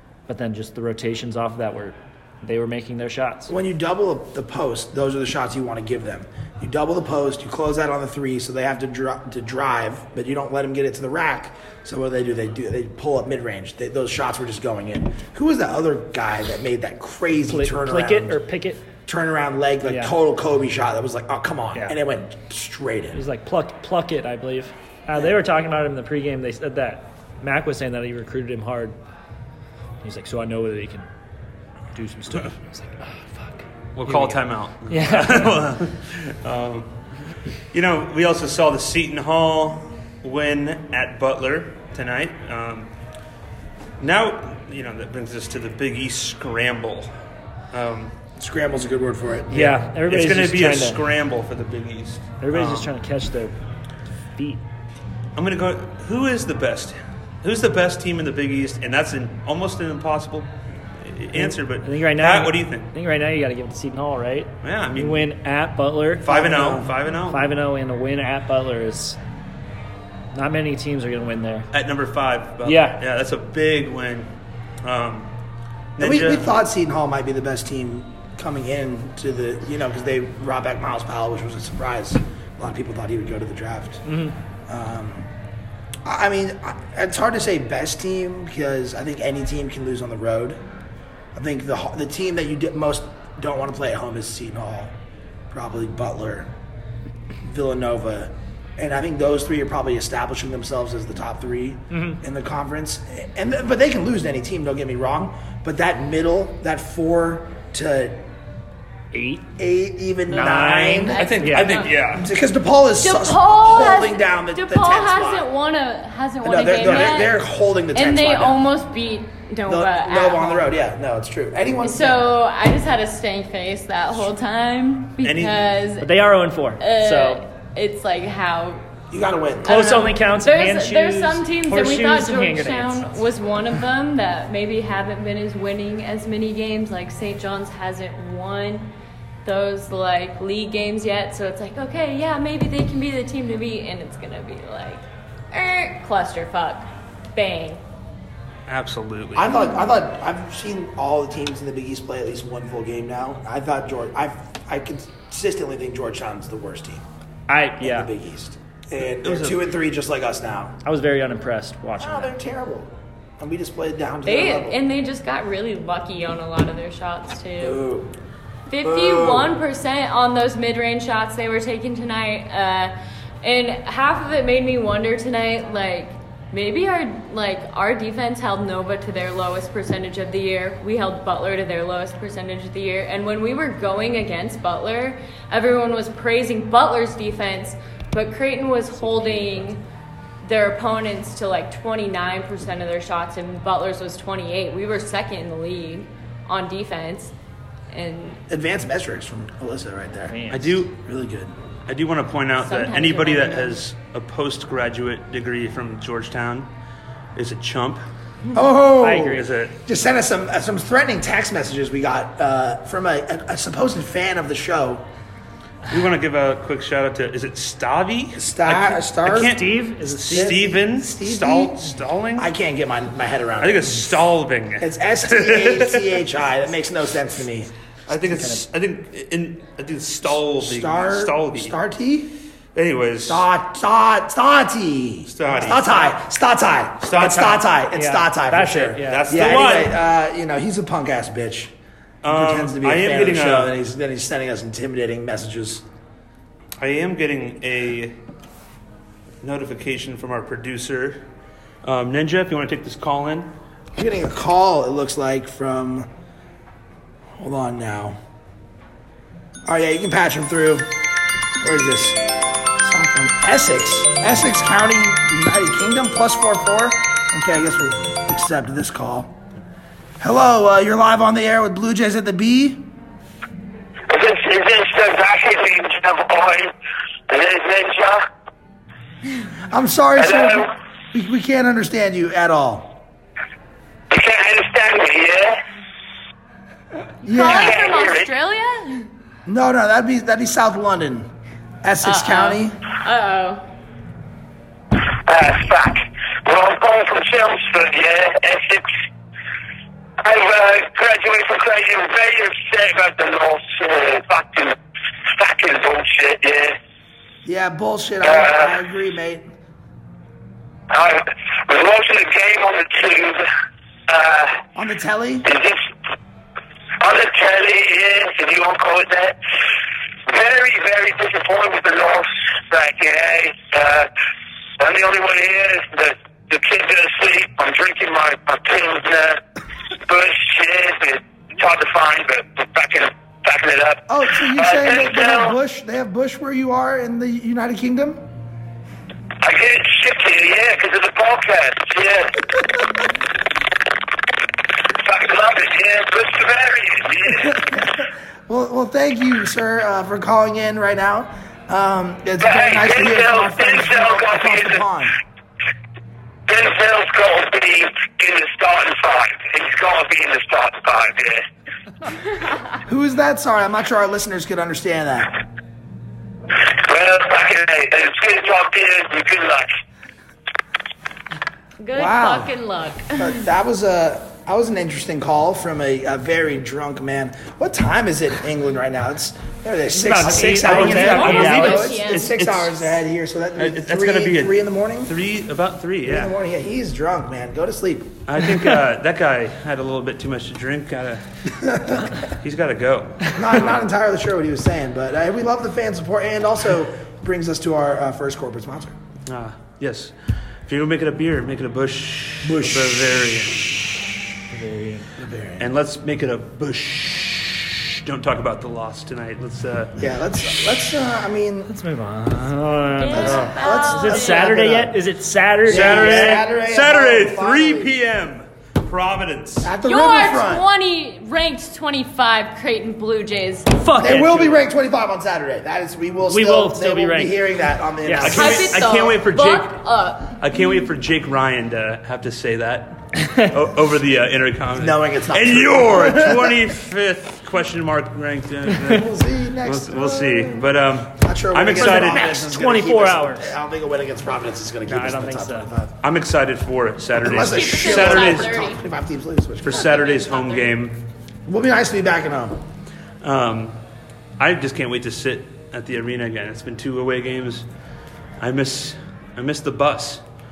but then just the rotations off of that were they were making their shots. When you double the post, those are the shots you want to give them. You double the post, you close out on the three, so they have to dri to drive, but you don't let them get it to the rack. So what do they do? They do they pull up mid range. Those shots were just going in. Who was the other guy that made that crazy Pl- turnaround? Click it or pick it. turnaround leg, like Yeah. total Kobe shot. That was like, oh come on, Yeah. and it went straight in. It was like pluck pluck it, I believe. Uh, they were talking about him in the pregame. They said that Mac was saying that he recruited him hard. He's like, so I know that he can do some stuff. I was like, oh fuck. We'll Here call we go. timeout. Yeah. um, you know, we also saw the Seton Hall win at Butler tonight. Um, now, you know, that brings us to the Big East scramble. Um, Scramble's a good word for it. yeah. Everybody's it's going just to be a Oh. trying to- scramble for the Big East. Everybody's just trying to catch their feet. I'm going to go. Who is the best? Who's the best team in the Big East? And that's an almost an impossible i- answer. But I think right now. Pat, what do you think? I think right now you got to give it to Seton Hall, right? Yeah, I You mean, win at Butler. five and zero, five and oh? zero Five and zero, and a win at Butler is not many teams are going to win there. at number five. but- Yeah. yeah, that's a big win. Um, And we, we Ninja- thought Seton Hall might be the best team coming in to the, you know, because they brought back Miles Powell, which was a surprise. A lot of people thought he would go to the draft. Um, I I mean, I- it's hard to say best team because I think any team can lose on the road. I think the ho- the team that you di- most don't want to play at home is Seton Hall, probably Butler, Villanova, and I think those three are probably establishing themselves as the top 3 in the conference. And th- but they can lose to any team. Don't get me wrong, but that middle, that four to Eight. eight, even Nine. nine, I think. Yeah. I think. Yeah. because DePaul is sus- DePaul holding has, down the, the DePaul 10th spot. hasn't won a hasn't won No, a they're, game no, yet, they're, they're holding the 10th and they spot. down. almost beat Nova No, at no, on the home. road. Yeah, no, it's true. Anyone? So I just had a stank face that whole time Any- because But they are zero and four. uh, so it's like how you gotta win. I don't Close know. Oh, only counts and Um, There's, hand there's shoes, some teams that we horseshoes, thought and hand grenades. Georgetown was one of them that maybe haven't been as winning as many games. Like St. John's hasn't won those like league games yet, so it's like okay, yeah, maybe they can be the team to beat, and it's gonna be like, er, clusterfuck, bang. Absolutely. I thought I thought I've seen all the teams in the Big East play at least one full game now. I thought George. I I consistently think Georgetown's the worst team I in yeah, the Big East, and was they're a- two and three just like us now. I was very unimpressed watching. Oh, that. they're terrible, and we just played down to They their level. and they just got really lucky on a lot of their shots too. Ooh. Fifty-one percent on those mid-range shots they were taking tonight, uh, and half of it made me wonder tonight, like, Maybe our like our defense held Nova to their lowest percentage of the year. We held Butler to their lowest percentage of the year. And when we were going against Butler, everyone was praising Butler's defense, but Creighton was holding their opponents to like 29% of their shots and Butler's was 28. We were second in the league on defense and Advanced metrics from Alyssa right there. Man. I do. Really good. I do want to point out Sometimes that you anybody don't that know. has a postgraduate degree from Georgetown is a chump. Hmm. Oh, I agree. Is it? Just sent us some uh, some threatening text messages we got uh, from a, a, a supposed fan of the show. We want to give a quick shout out to. Is it Stavi? Star- I can't- Star- I can't, Steve is it Steve? Steven Stevie? Stall, Stalling. I I, can't get my, my head around think it. it's Stalving. It's S T A C H I. That makes no sense to me. I think it's. I think in. I think it's Stalving. Star Stalving. Star T? Anyways, Star Star Starty. Starty. Starty. Starty. Starty. It's Starty. It's Yeah, Starty for that's it, sure. yeah. that's Yeah, the anyway, one. uh, you know, he's a punk ass bitch. He Um, pretends to be a I am fan of the getting show, a- and he's then he's sending us intimidating messages. I am getting a notification from our producer, um, Ninja. If you want to take this call in, I'm getting a call, it looks like, from. Hold on now. Oh, yeah, you can patch him through. Where is this? Someone from Essex. Essex County, United Kingdom, plus 4 4. Okay, I guess we'll accept this call. Hello, uh, you're live on the air with Blue Jays at the B. Is this, is this the Rocket Ninja boy? Is this Ninja? I'm sorry, Hello? sir. We, we can't understand you at all. You can't understand me, yeah? Yeah. Calling from Australia? No, no, that'd be that'd be South London, Essex County. Uh oh. Ah, fuck. Well, I'm calling from Chelmsford, yeah? Essex. I've uh, graduated from Craig very upset about the North uh, fucking, fucking bullshit, yeah? Yeah, bullshit. I, I agree, mate. I was watching a game on the tube. Uh, On the telly. Is this on the telly? Yes, if you won't call it that. Very, very disappointed with the loss. Like, yeah, uh, I'm the only one here. The, the kids are asleep. I'm drinking my, my pills now. Bush, yeah, it's hard to find, but we're backing, backing it up. Oh, so you're Uh, saying Dennis that they have Dell- Bush? They have Bush where you are in the United Kingdom? I get shipped here, yeah, because of the podcast, yeah. Fucking love it, yeah. Bush Bavarian, yeah. Well, well, thank you, sir, uh, for calling in right now. Um, it's Hey, very nice to hear from my Denzel, friends from Denzel got across the his- pond. Denzel's got to be in the starting five. He's got to be in the starting five, yeah. Who is that? Sorry, I'm not sure our listeners could understand that. Well, fucking, hey, it's good to talk to you. and Good luck. Good Wow. fucking luck. But that was a that was an interesting call from a, a very drunk man. What time is it in England right now? It's what are they, six, about six eight- hours it's ahead. about of eight you. hours. It's- It's, It's- six it's- hours ahead here, so that It- three, gotta a- three in the morning. Three about three. Three in the Yeah. morning. Yeah, he's drunk, man. Go to sleep. I think uh, that guy had a little bit too much to drink. Gotta. he's got to go. not, not entirely sure what he was saying, but uh, we love the fan support, and also brings us to our uh, first corporate sponsor. Ah, yes. If you're gonna make it a beer, make it a Bush, Bush. Bavarian, Bavarian. and let's make it a Bush. Don't talk about the loss tonight. Let's. Uh, Yeah, let's let's. Uh, I mean, Let's move on. Uh, let's. Is it Saturday yet? Is it Saturday? Saturday, Saturday. Oh, Saturday, Finally. 3 p.m. Providence. At the Your Riverfront, 20 ranked 25 Creighton Blue Jays. Fuck they it. will be ranked 25 on Saturday. That is, we will. We still, will they still be ranked. hearing that on the. Yeah, I internet. can't wait- I can't wait for Fuck Jake- Up. I can't wait for Jake Ryan to have to say that o- over the uh, intercom. Knowing it's not And true. your 25th question mark ranked. uh, We'll see next. We'll, we'll see, but um, Not sure. a I'm win against excited. Providence is Next gonna keep 24 us- hours. I don't think a win against Providence is going to keep No, I us in don't the think top so. 25. I'm excited for Saturday. Unless they shoot Saturday's us Top 25 teams lose, which for Saturday's home game. will be nice to be back at home. Um, I just can't wait to sit at the arena again. It's been two away games. I miss I miss the bus.